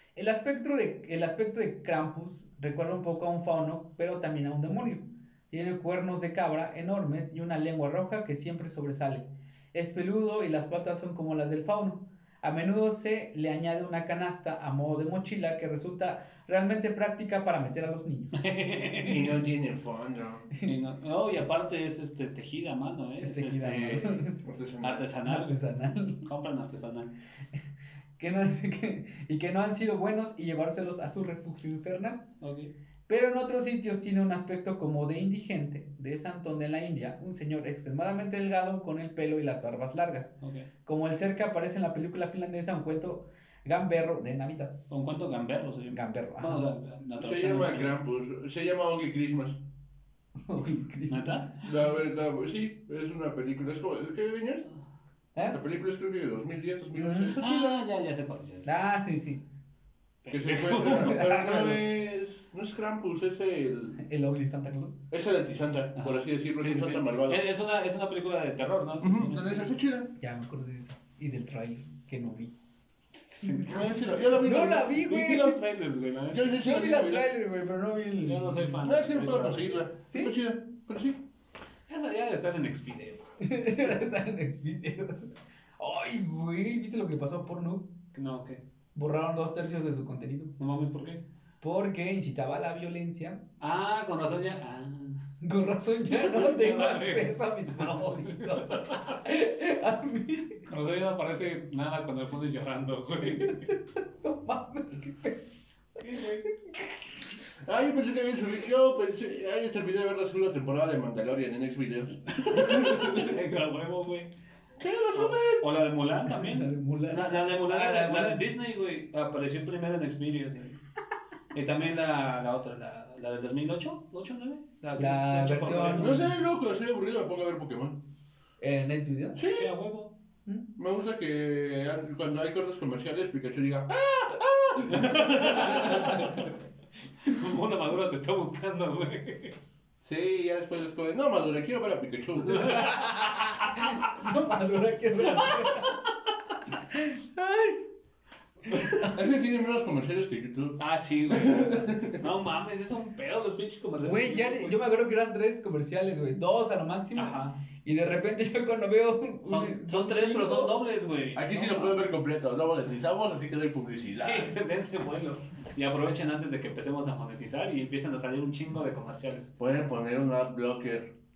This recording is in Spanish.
El aspecto, de, el aspecto de Krampus recuerda un poco a un fauno, pero también a un demonio. Tiene cuernos de cabra enormes y una lengua roja que siempre sobresale. Es peludo y las patas son como las del fauno. A menudo se le añade una canasta a modo de mochila que resulta realmente práctica para meter a los niños. Y no tiene fondo. Y no, no, y aparte es este tejida a mano, ¿eh? Es Es, tejida a este, Artesanal. artesanal. Artesanal. Compran artesanal. Que no, que- y que no han sido buenos y llevárselos a su refugio infernal. Ok. Pero en otros sitios tiene un aspecto como de indigente, de Santón de la India, un señor extremadamente delgado con el pelo y las barbas largas, Ok. como el ser que aparece en la película finlandesa Un cuento gamberro de Navidad. ¿Con cuánto gamberro se llama? Gamberro. ah. Bueno, o ajá. sea, la Se traducción llama es- Krampus. Se llama Ugly Christmas. Uy, Cristo. ¿Neta? La, la, sí, es una película. Es como, ¿De qué año es? ¿Eh? La película es creo que de 2010, 2011. Ah, ya, ya sé cuál es. Ah, sí, sí. Que se encuentra. Pero no es. No es Krampus, es el. El Obli Santa Claus. Es el antisanta, Ajá. por así decirlo. Sí, es sí, un santa sí. malvado. Es es una, es una película de terror, ¿no? Sí, Ujú, sí, Entonces, sí. está chida. Ya me acuerdo de eso. Y del trailer que no vi. No, sí la- Yo la vi. No la vi, Vi vi güey. los trailers, güey. la neta. Yo sí, sí Yo vi la güey. trailer, güey, pero no vi el. Yo no soy fan. No, Ah, sí, no puedo conseguirla. ¿Sí? Está chida, pero sí. Esa ya debe estar en Xvideos. Salen en Xvideos. Ay, güey, ¿viste lo que pasó a Pornhub? No, ¿qué? Borraron dos tercios de su contenido. No mames, ¿por qué? Porque incitaba a la violencia. Ah, con razón ya. Ah. Con razón ya no tengo No, güey. acceso a mis favoritos. A mí, Con razón ya no aparece nada cuando le pones llorando, güey. no mames, qué pe- Sí, güey. Ah, yo pensé que había subido. Yo pensé. Ahí está el video de ver la segunda temporada de Mandalorian en Next Videos. Venga, a huevo, güey. ¿Qué? ¿La suben? O la de Mulan Ah, también. La de Mulan. La, la de Mulan, Ah, la, la de la Mulan. de Disney, güey, apareció primero en Xvideos. güey. Y también la, la otra, la, la del 2008, 8, 9. que La es hecha por versión- Mariano. No sé, loco, estoy aburrido, me pongo a ver Pokémon. En Next Video. Sí. Sí, a huevo. Me gusta que an- cuando hay cortes comerciales, Pikachu diga. ¡Ah! Una madura te está buscando, güey. Sí, y ya después es como. No, madura, quiero ver a Pikachu. No madura que no. es que tiene menos comerciales que YouTube. Ah, sí, güey. No mames, es un pedo los pinches comerciales. Güey, ya ni- yo me acuerdo que eran tres comerciales, güey. Dos a lo máximo. Ajá. Y de repente yo cuando veo. un- Son, un- son tres, pero son cinco, dobles, güey. Aquí sí lo pueden ver completo, no monetizamos, así que no hay publicidad. Sí, dense vuelo. Y aprovechen antes de que empecemos a monetizar y empiecen a salir un chingo de comerciales. Pueden poner un ad blocker.